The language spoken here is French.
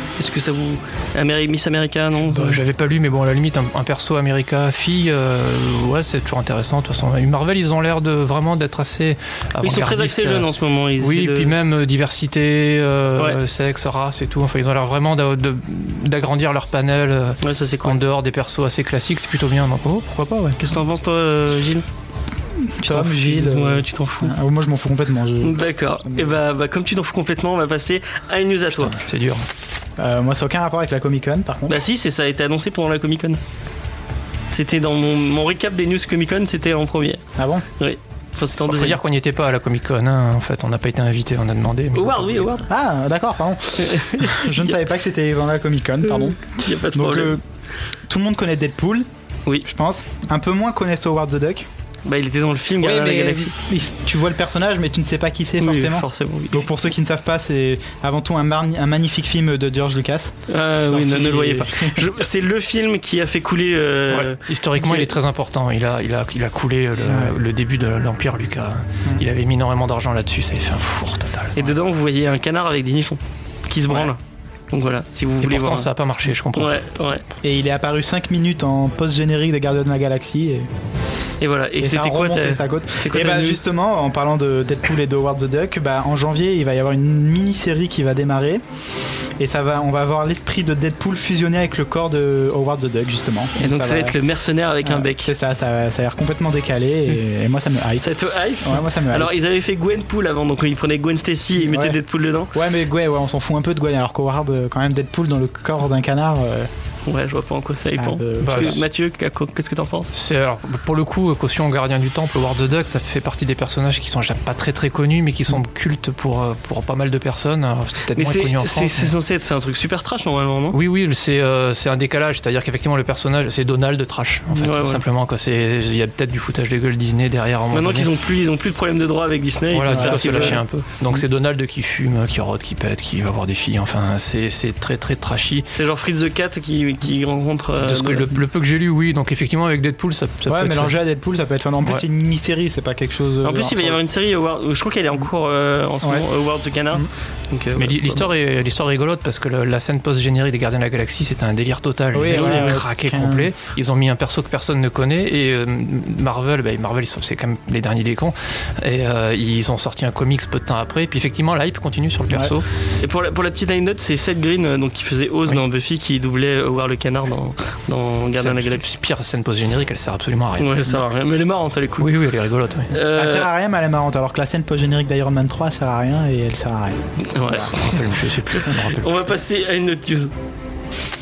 Est-ce que ça vous. Ameri- Miss America, non Bah, J'avais pas lu, mais bon, à la limite, un, un perso America fille, euh, ouais, c'est toujours intéressant. De toute façon, Marvel, ils ont l'air de vraiment d'être assez. Ils sont très axés axés jeunes hein. en ce moment. Ils euh, Oui, essaient et de- puis même euh, diversité, euh, sexe, race et tout. Enfin, ils ont l'air vraiment d'a- de- d'agrandir leur panel euh, Ouais, ça c'est cool. en dehors des persos assez classiques. C'est plutôt bien. Donc, oh, pourquoi pas, ouais. Qu'est-ce que t'en penses toi, euh, Gilles Tu t'en Tom, fous, Gilles. euh, Ouais, Mm. tu t'en fous. ah, moi, je m'en fous complètement. je- D'accord. Et bah, bah, comme tu t'en fous complètement, on va passer à une news à toi. C'est dur. Euh, moi, ça n'a aucun rapport avec la Comic Con, par contre. Bah si, c'est ça a été annoncé pendant la Comic Con. C'était dans mon, mon récap des news Comic Con, c'était en premier. Ah bon Oui. Enfin, c'était en Bon, faut deuxième. dire qu'on n'y était pas à la Comic Con, hein, en fait, on n'a pas été invité, on a demandé. mais- Howard, oui, Howard. Ah, d'accord, pardon. Je ne savais pas que c'était dans la Comic Con, pardon. Il a pas de Donc, problème. euh, tout le monde connaît Deadpool. Oui. Je pense. Un peu moins connaissent Howard the Duck. Bah, il était dans le film Oui, Gardien de la mais Galaxie. il- tu vois le personnage, mais tu ne sais pas qui c'est Oui, forcément. forcément. oui. Donc pour ceux qui ne savent pas, c'est avant tout un, marni- un magnifique film de George Lucas. Ah, oui, ne, Sorti- ne le voyez pas. Je- C'est le film qui a fait couler. euh, Ouais. Historiquement, ok. il est très important. Il a, il a, il a coulé euh, le, Ouais. le début de l'Empire, Lucas. Il avait mis énormément d'argent là-dessus, ça avait fait un four total. Et dedans, vous voyez un canard avec des nichons qui se Ouais. branle. Donc voilà, si vous Et voulez pourtant, voir. ça n'a pas marché, je comprends. Ouais, ouais. Et il est apparu 5 minutes en post-générique des Gardiens de la Galaxie. Et, Et voilà. Et, et ça a c'était quoi remonté ta- sa côte. C'est quoi Et ta bah news justement, en parlant de Deadpool et de Howard the Duck, bah, en janvier, il va y avoir une mini-série qui va démarrer. Et ça va, on va avoir l'esprit de Deadpool fusionné avec le corps de Howard the Duck, justement. Et donc ça, va va- être le mercenaire avec un Ouais, bec. C'est ça, ça, va- ça a l'air complètement décalé et, et moi ça me hype. Ça te hype Ouais, moi ça me hype. Alors ils avaient fait Gwenpool avant, donc ils prenaient Gwen Stacy et ils mettaient Ouais. Deadpool dedans. Ouais, mais Gwen, ouais, on s'en fout un peu de Gwen, alors qu'Howard, euh, quand même, Deadpool dans le corps d'un canard. euh, Ouais, je vois pas en quoi ça ah, dépend. euh, Bah, Parce que, c'est- Mathieu, qu'à quoi- qu'est-ce que t'en penses C'est alors pour le coup caution gardien du temple, Howard the Duck, ça fait partie des personnages qui sont déjà pas très très connus, mais qui sont cultes pour euh, pour pas mal de personnes. Alors, C'est peut-être Mais moins c'est connu en c'est- France. c'est mais- censé être c'est un truc super trash normalement, non Oui, oui, c'est euh, c'est un décalage, c'est-à-dire qu'effectivement le personnage, c'est Donald de trash, en fait, Ouais, tout ouais. simplement. quoi. C'est- Il y a peut-être du foutage de gueule Disney derrière. à un moment Maintenant donné. qu'ils ont plus, ils ont plus de problème de droit avec Disney. Voilà, ils peuvent tu faire dois ce se qu'ils lâcher veulent. un peu. Donc c'est Donald qui fume, qui rote, qui pète, qui va voir des filles. Enfin, c'est c'est très très trashy. C'est genre Fritz the Cat qui, qui rencontre. euh, De ce que le, Donald. le peu que j'ai lu, oui. Donc effectivement, avec Deadpool, ça, ça ouais, peut être. mélanger à Deadpool, ça peut être fun. En plus, Ouais. c'est une mini-série, c'est pas quelque chose. euh, En plus, il va y genre, avoir une série, Howard- je crois qu'elle est en cours euh, en ce Ouais. moment, Howard the Canard. Mhm. Donc, euh, Mm. Mais voilà. l'hi- l'histoire est, l'histoire est rigolote parce que le- la scène post-générique des Gardiens de la Galaxie, c'était un délire total. les Oui, mecs, ils ouais, ont ouais, craqué aucun- complet. Ils ont mis un perso que personne ne connaît. Et euh, Marvel, bah, Marvel, ils sont- c'est quand même les derniers des cons. Et euh, ils ont sorti un comics peu de temps après. Et puis effectivement, la hype continue sur le perso. Et pour la, pour la petite anecdote, c'est Seth Green euh, donc, qui faisait Oz Oui. dans Buffy qui doublait Howard le Canard dans, dans C'est Gardien de la Galaxie. pire scène post-générique, elle sert absolument à rien. Ouais, ça va rien. Mais elle est marrante, elle est cool. Oui, oui, elle est rigolote. oui. Euh, Elle sert à rien, mais elle est marrante. Alors que la scène post-générique d'Iron Man 3 sert à rien et elle sert à rien. ouais. rappelle, je sais plus. je me rappelle. On va passer à une autre news.